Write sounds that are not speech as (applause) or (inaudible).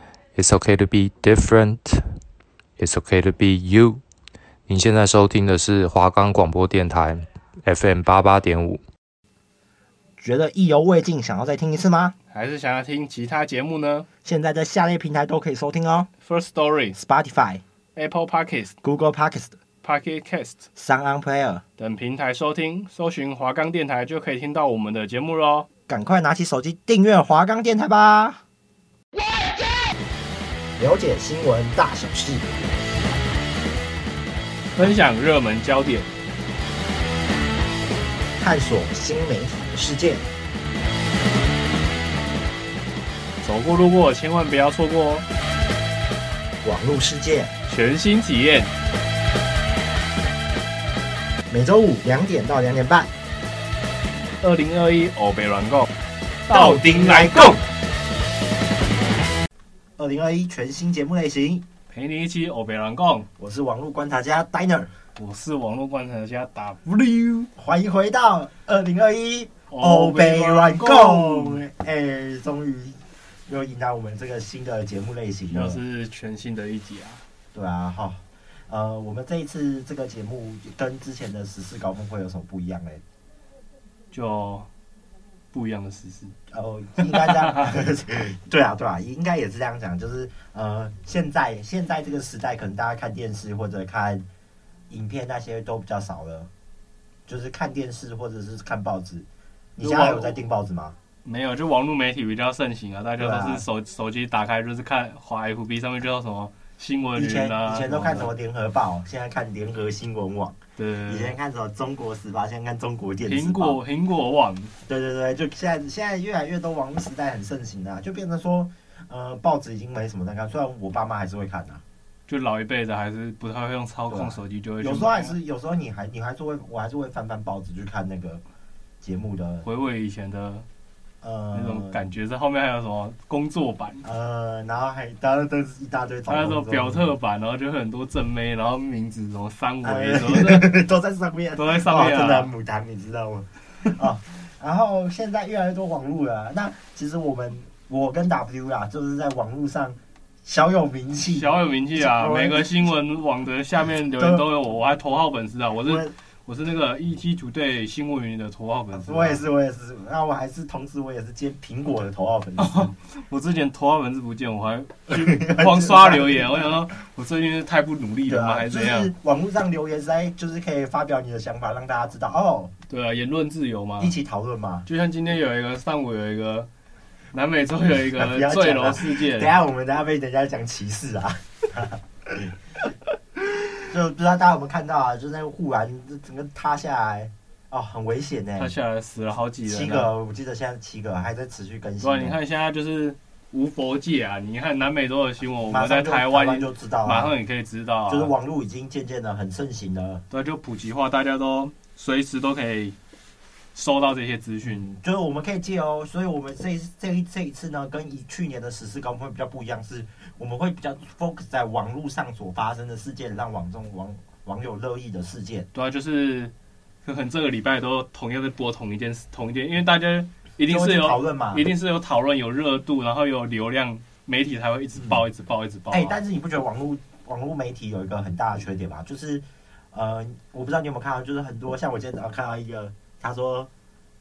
It's okay to be different. It's okay to be you. 您现在收听的是华冈广播电台 FM 八八点五。觉得意犹未尽，想要再听一次吗？还是想要听其他节目呢现在在下列平台都可以收听哦？First Story、 ：Spotify、 Apple Podcasts、 Google Podcast、 Pocket Cast Sound On Player。等平台收听，搜寻华冈电台就可以听到我们的节目喽。赶快拿起手机订阅华冈电台吧！了解新闻大小事，分享热门焦点，探索新媒体的世界。走过路过千万不要错过哦！网络世界，全新体验，每周五两点到两点半，二零二一欧北软购，到顶来购，二零二一全新节目类型。陪你一起欧北软购。我是网络观察家 Diner，我是网络观察家 W，欢迎回到二零二一欧欧北北软软购购。哎、终于又引到我们这个新的节目类型了。又是全新的一集啊！对啊，哈，呃，我们这一次这个节目跟之前的十四高峰会有什么不一样嘞？就不一样的实事，哦，应该这 (laughs) 样，对啊，对啊，应该也是这样讲，就是呃，现在现在这个时代，可能大家看电视或者看影片那些都比较少了，就是看电视或者是看报纸。你现在有在订报纸吗？没有，就网络媒体比较盛行啊，大家对都啊是手、手机打开就是看滑 FB 上面就有什么新闻以前云啊，以前都看什么的？联合报，现在看联合新闻网；对对，以对前看什么中国时报，现在看中国电视苹报。果苹果网，对对对，就现在现在越来越多网络时代很盛行啊，就变成说，呃，报纸已经没什么在看，虽然我爸妈还是会看啊，就老一辈的还是不太会用操对控啊手机，就会去有时候还买是有时候你还你还是会我还是会翻翻报纸去看那个节目的回味以前的呃那种感觉，在后面还有什么工作版，呃，然后还当然都是一大堆找还有工作什么的，表特版，然后就会很多正妹，然后名字什么三维哎什么 (laughs) 的，都在上面，都在上面哦啊真的很牡丹，你知道吗？哦， (laughs) 然后现在越来越多网络了啊，那其实我们我跟 W 啦，就是在网络上小有名气，小有名气啊！ (laughs) 小有每个名新闻网的下面留言都有我，我还头号粉丝啊！我我是我是那个 ET Today 新闻云的头号粉丝啊，我也是，我也是。那我还是同时，我也是接苹果的头号粉丝。我之前投完文字不见，我还哦 (laughs) 光刷留言，我想说我最近是太不努力哎 (laughs) 对了吗？啊，还就是怎样是？网络上留言，实在就是可以发表你的想法，让大家知道哦，对啊，言论自由嘛一。起讨论嘛。就像今天有一个上午有一个南美洲有 (laughs) 一不个要讲了坠楼事件等一，下我们等一下被人家讲歧视啊。 (laughs) 就不知道大家有没有看到啊？就在忽然整个塌下来，哦，很危险呢、他下来死了好几七人啊。个，我记得现在七个还在持续更对新啊，呢。你看现在就是无国界啊！你看南美洲的新闻，我马们上在就台湾湾就知道马了、上也可以知道就是啊。网络已经渐渐的很盛行了。对，啊就普及化，大家都随时都可以收到这些资讯。就是我们可以借哦，所以我们这一次这一这一次呢，跟一去年的十四高峰会比较不一样，是我们会比较 focus 在网络上所发生的事件，让网众网网友热议的事件。对啊，就是可能这个礼拜都同样在播同一件事同一件，因为大家一定就会是去讨有论嘛一。定是有讨论、有热度，然后有流量，媒体才会一直报、一直报、一直报啊。哎、但是你不觉得网络网络媒体有一个很大的缺点吗？就是呃，我不知道你有没有看到，就是很多像我今天早上看到一个，他说